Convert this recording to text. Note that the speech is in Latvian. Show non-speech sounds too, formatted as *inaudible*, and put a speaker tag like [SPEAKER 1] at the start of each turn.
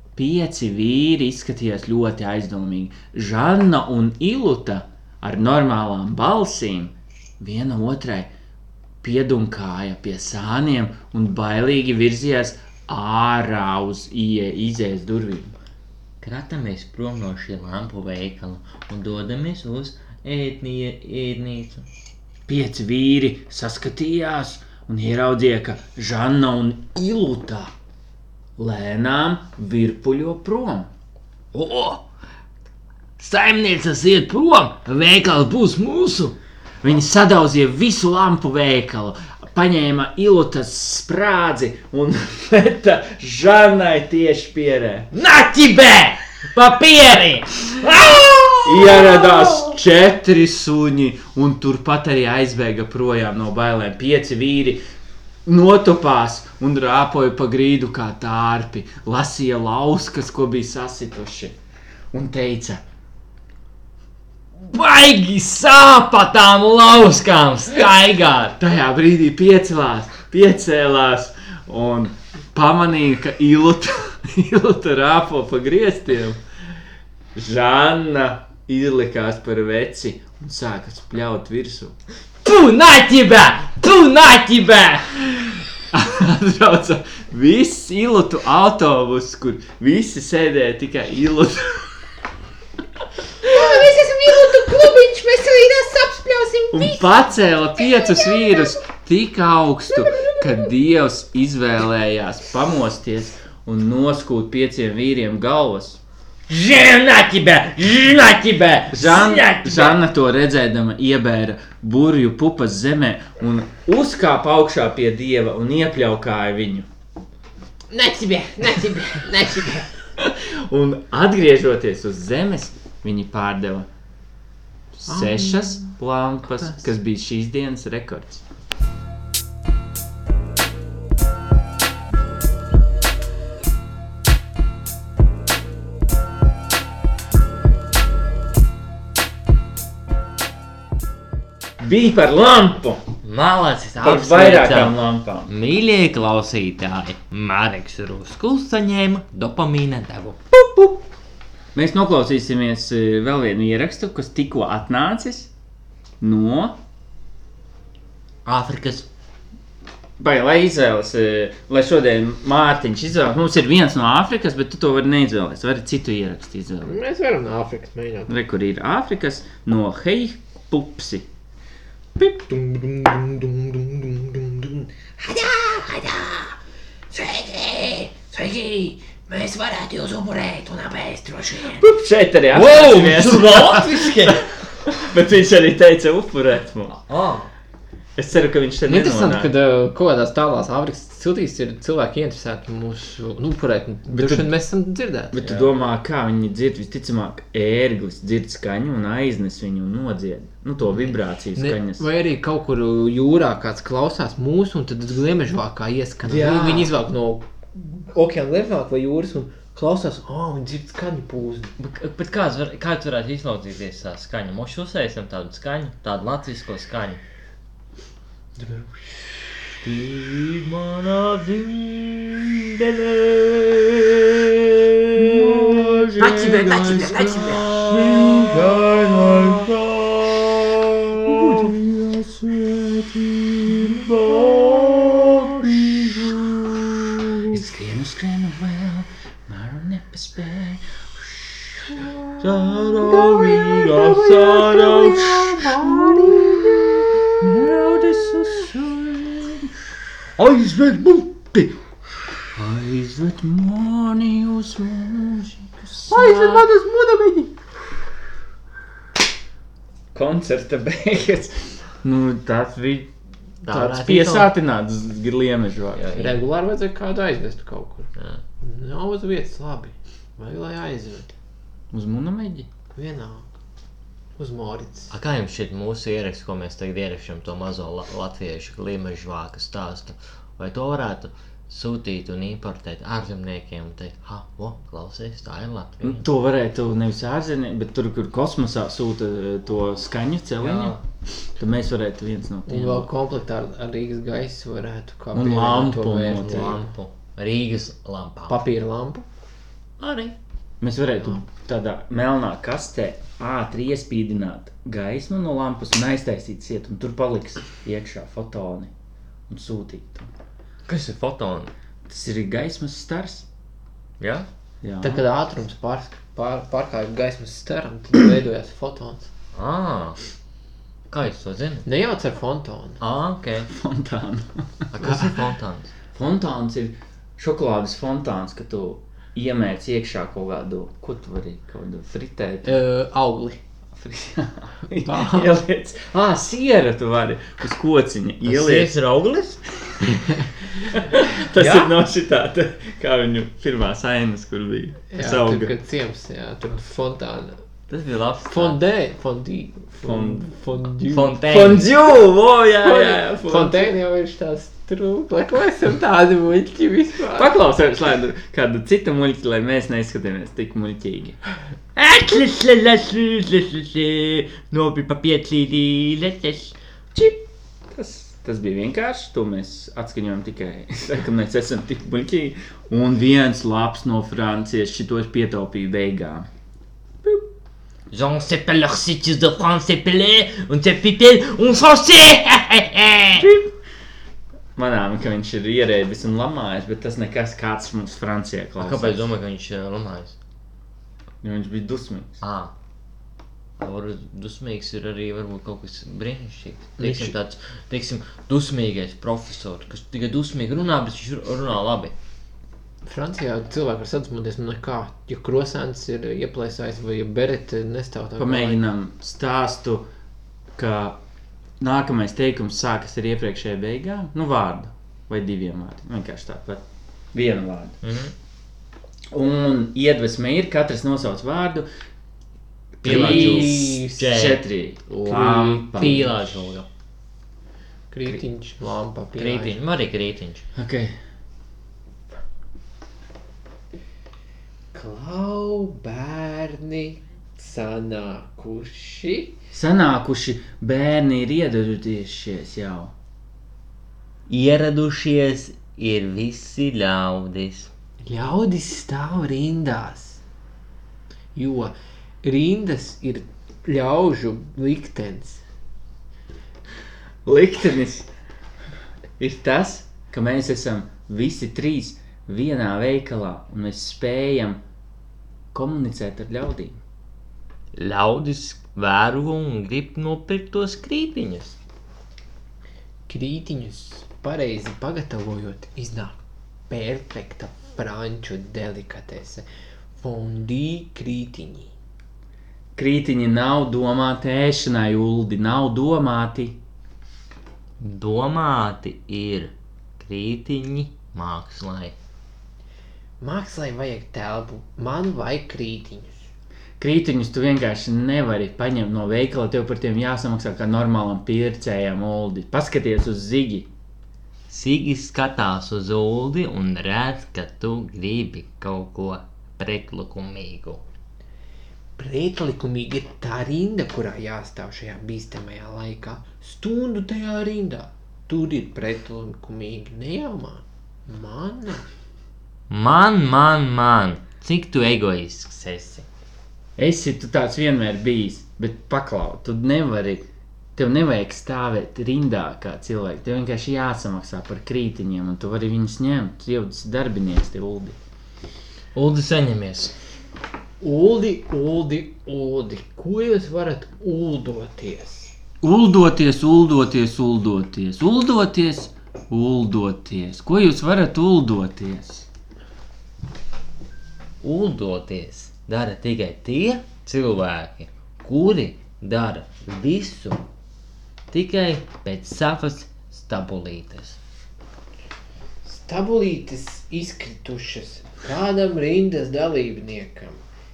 [SPEAKER 1] pieci vīri izskatījās ļoti aizdomīgi. Žanna un Iluta ar normālām balsīm viena otrai piedunkāja pie sāniem un bailīgi virzījās ārā uz ie- izējas durvīm.
[SPEAKER 2] Kratamies prom no šī lampu veikala un dodamies uz ētnie, ētnīcu.
[SPEAKER 1] Pieci vīri saskatījās un ieraudzīja, ka Žanna un Iluta lēnām virpuļo prom.
[SPEAKER 2] O! Saimniecības iet prom, veikals būs mūsu.
[SPEAKER 1] Viņi sadauzīja visu lampu veikalu, paņēma Ilutas sprādzi un *laughs* meta Žannai tieši pierē.
[SPEAKER 2] Naķibē! Papīri!
[SPEAKER 1] *laughs* Ieradās četri suņi, un turpat arī aizbēga projām no bailēm. Pieci vīri notupās un rāpoja pa grīdu kā tārpi, lasīja lauskas, ko bija sasituši, un teica:
[SPEAKER 2] Baigi sāpatām lauskām staigāt!
[SPEAKER 1] Tajā brīdī piecelās, piecēlās un pamanīja, ka Iluta, *laughs* Iluta rāpo pa griestiem. Žanna izlikās par veci un sāka spļaut virsū.
[SPEAKER 2] Tu naķibē! Tu naķibē!
[SPEAKER 1] Atbrauca viss Iluta autobus, kur visi sēdēja tikai Iluta.
[SPEAKER 3] Mēs esam jūtu klubiņš, mēs līdās apspļausim.
[SPEAKER 1] Un pacēla piecus vīrus tik augstu, ka Dievs izvēlējās pamosties un noskūt pieciem vīriem galvas.
[SPEAKER 2] Žēnaķibē! Žēnaķibē!
[SPEAKER 1] Žanna, Žanna to redzēdama iebēra burbuļu pupas zemē un uzkāpa augšā pie dieva un iepļaukāja viņu.
[SPEAKER 3] Necibē, necibē, necibē.
[SPEAKER 1] Un atgriežoties uz zemes, viņi pārdeva sešas lampas, kas bija šīs dienas rekords. Bija par lampu.
[SPEAKER 2] Malacis
[SPEAKER 1] Par vairākām lampām.
[SPEAKER 2] Mīļie klausītāji, Marks Ruskuls saņēma dopamīna devu.
[SPEAKER 1] Mēs noklausīsimies e, vēl vienu ierakstu, kas tikko atnācis no
[SPEAKER 2] Āfrikas
[SPEAKER 1] Vai lai izvēlas, e, lai šodien Mārtiņš izvēlas, mums ir viens no Āfrikas, bet tu to vari neizvēlēties. Vari citu ierakstu izvēlēties.
[SPEAKER 3] *laughs* Mēs varam no Āfrikas mēģināt.
[SPEAKER 1] Re, kur ir Āfrikas no Hei Pupsi.
[SPEAKER 3] Dum, dum, dum, dum, dum, dum, dum, dum.
[SPEAKER 1] Pup, šeit arī atnācis.
[SPEAKER 2] Latvijā!
[SPEAKER 1] *laughs* Bet viņš arī teica upurēt mums.
[SPEAKER 2] Ah.
[SPEAKER 1] Es ceru, ka viņš te
[SPEAKER 3] Interesanti,
[SPEAKER 1] nenonāk.
[SPEAKER 3] ka uh, kaut kādās tālās Āfrikas ciltīs ir cilvēki interesēti mūsu, nu, kurēt, droši vien mēs esam dzirdēti.
[SPEAKER 1] Bet tu domā, kā viņi dzird, visticamāk, ērglis dzird skaņu un aiznes viņu un nodzied. Nu, to vibrāciju
[SPEAKER 3] Ne,
[SPEAKER 1] skaņas.
[SPEAKER 3] vai arī kaut kur jūrā kāds klausās mūsu, un tad gliemežā kā ieskan.
[SPEAKER 1] Jā.
[SPEAKER 3] Viņi, viņi izvelk no okeāna leņķa vai jūras un klausās, ah, oh, viņi dzird skaņu pūzni.
[SPEAKER 2] Bet bet kāds, var, kāds varētu izlauzties tā skaņa? Mums uzsēsim tādu skaņu, tādu latviešu skaņu.
[SPEAKER 1] Es skrienu, skrienu vēl, varu nepaspēju. Aizved būti! Aizved mani uz mūzikas! Aizved mani uz mūzikas! Koncerta beigas! Nu, tas bija
[SPEAKER 2] Tā
[SPEAKER 1] tāds
[SPEAKER 2] varētu
[SPEAKER 1] piesātināts gliemežvārds.
[SPEAKER 3] Regulāri vajadzēja kādu aizvest kaut kur. Jā. Nav uz vietas labi. Vai lai aizved?
[SPEAKER 1] Uz monētas.
[SPEAKER 3] Vienalga. Uz Mārcis.
[SPEAKER 2] A kā jums šķiet mūsu ieraksts, ko mēs tagad ierakstām, to mazo la latviešu gliemežu vāku stāstu? Vai to varētu sūtīt un importēt ārzemniekiem un teikt, ah, o, klausies, tā ir Latvija?
[SPEAKER 1] Mm. To varētu nevis ārzemē, bet tur, kur kosmosā sūta eh, to skaņu celiņu, tad mēs varētu viens no
[SPEAKER 3] Un
[SPEAKER 1] tiem.
[SPEAKER 3] vēl komplektā ar, ar Rīgas gaisu varētu kā
[SPEAKER 1] Un
[SPEAKER 3] pievienot to
[SPEAKER 1] lampu
[SPEAKER 3] vērtību.
[SPEAKER 1] noteikt.
[SPEAKER 2] Lampu. Rīgas lampā.
[SPEAKER 3] Papīra lampu.
[SPEAKER 2] Arī.
[SPEAKER 1] Mēs varētu tādā melnā kastē ātri iespīdināt gaismu no lampas un aiztaisīt sietu, un tur paliks iekšā fotoni un sūtīt. to.
[SPEAKER 2] Kas ir fotoni?
[SPEAKER 1] Tas ir gaismas stars.
[SPEAKER 2] Ja?
[SPEAKER 1] Jā,
[SPEAKER 3] Tad, kad ātrums pārs, pār, pārkāpj gaismas staram, tad *coughs* veidojās fotons.
[SPEAKER 2] Ah, kā jūs to zinat?
[SPEAKER 3] Nejauc ar fontonu.
[SPEAKER 2] Ah, ok.
[SPEAKER 1] fontāna.
[SPEAKER 2] A, kas ir fontāns?
[SPEAKER 1] fontāns ir šokolādes fontāns, kad tu iemērc iekšā kaut kādu, ko tu vari kaut kādu fritēt.
[SPEAKER 3] Uh, augli.
[SPEAKER 1] Ieliec, ah, siera tu vari uz kociņa. Ieliec,
[SPEAKER 2] ir auglis?
[SPEAKER 1] *laughs* tas
[SPEAKER 2] jā.
[SPEAKER 1] ir no šitā, te, kā viņu pirmā sainas, kur bija.
[SPEAKER 3] Jā,
[SPEAKER 1] Tas
[SPEAKER 3] tur,
[SPEAKER 1] auga.
[SPEAKER 3] kad ciems, jā, tur fontāna.
[SPEAKER 2] Tas bija labs.
[SPEAKER 3] Fondē, fondī.
[SPEAKER 1] Fond-
[SPEAKER 3] Fondī.
[SPEAKER 2] Fontaine.
[SPEAKER 1] Fondju, o, jā, jā, jā. fond-
[SPEAKER 3] Fontaine jau ir tās trūklas, lai esam tādi muļķi vispār.
[SPEAKER 1] Paklausās, lai tur kādu citu muļķi, lai mēs neizskatāmies tik muļķīgi. Nopi pa piecīdīletes. Čip. Tas, tas bija vienkārši. To mēs atskaņojam tikai, *laughs* ka mēs esam tik muļķīgi. Un viens labs no Francijas šito es pietaupīju beigām.
[SPEAKER 2] *laughs* J'en sais pas leur site de France, c'est pelé, on sait pipel, on s'en *laughs* sait!
[SPEAKER 1] Manām, ka viņš ir ierēdis un lamājis, bet tas nekas kāds mums Francijā klausās.
[SPEAKER 2] Kāpēc domāju, ka viņš ir lamājis?
[SPEAKER 1] Jo viņš bija dusmīgs.
[SPEAKER 2] Ā. Varbūt dusmīgs ir arī varbūt kaut kas brīnišķīgs.
[SPEAKER 3] Viņš-
[SPEAKER 2] Teiksim, tāds, teiksim, dusmīgais profesors, kas tikai dusmīgi runā, bet viņš ru- runā labi.
[SPEAKER 3] Francijā cilvēki var sadzmoties no nekā. Ja krosēns ir ieplēsājis vai ja berete nestāv tā. kā
[SPEAKER 1] Pamēģinām stāstu, ka nākamais teikums sākas ar iepriekšējā beigām, nu vārdu vai diviem vārdiem. Vienkārši tāpat. Vienu vārdu.
[SPEAKER 2] Mm -hmm.
[SPEAKER 1] Un iedvesma ir, katrs nosauc vārdu.
[SPEAKER 2] Trīs,
[SPEAKER 1] četri, lampa.
[SPEAKER 2] Pīlārs vēl.
[SPEAKER 3] lai- Krītiņš, lampa, pīlāņš.
[SPEAKER 2] Krītiņš, arī krītiņš.
[SPEAKER 1] Okay.
[SPEAKER 3] Klau, bērni, sanākuši.
[SPEAKER 1] Sanākuši bērni ir iedadušies jau.
[SPEAKER 2] Ieradušies ir visi ļaudis.
[SPEAKER 3] Ļaudis stāv rindās, jo rindas ir ļaužu liktenis.
[SPEAKER 1] Liktenis ir tas, ka mēs esam visi trīs vienā veikalā un mēs spējam komunicēt ar ļaudīm.
[SPEAKER 2] Ļaudis vēro un grib nopirkt tos krītiņus.
[SPEAKER 3] Krītiņus pareizi pagatavojot, iznāk perfekta franču delikatese - fondī krītiņi.
[SPEAKER 1] Krītiņi nav domāti ēšanai, uldi, nav domāti.
[SPEAKER 2] Domāti ir krītiņi mākslai.
[SPEAKER 3] Mākslai vajag telpu, man vajag krītiņus.
[SPEAKER 1] Krītiņus tu vienkārši nevari paņemt no veikala. Tev par tiem jāsamaksā kā normālam pircējam, Uldi. Paskaties uz zigi.
[SPEAKER 2] Sigis skatās uz ūdeni un redz, ka tu gribi kaut ko pretlikumīgu.
[SPEAKER 3] Pretlikumīgi ir tā rinda, kurā jāstāv šajā bīstamajā laikā. Stundu tajā rindā. Tur ir pretlikumīgi nejāmā. Mana.
[SPEAKER 2] Man, man, man, cik tu egoisks esi?
[SPEAKER 1] Esi tu tāds vienmēr bijis, bet paklau, tu nevari. Tev nevajag stāvēt rindā kā cilvēkam. Tev vienkārši jāsamaksā par krītiņiem, un tu vari viņus ņemt. Tu jau esi darbinieks, tie uldi.
[SPEAKER 2] Uldi saņemies.
[SPEAKER 3] Uldi, uldi, uldi. Ko jūs varat uldoties?
[SPEAKER 1] Uldoties, uldoties, uldoties, uldoties, uldoties. Ko jūs varat uldoties?
[SPEAKER 2] Uldoties dara tikai tie cilvēki, kuri dara visu tikai pēc savas stabulītes.
[SPEAKER 3] Stabulītes izkritušas kādam rindas dalībniekam.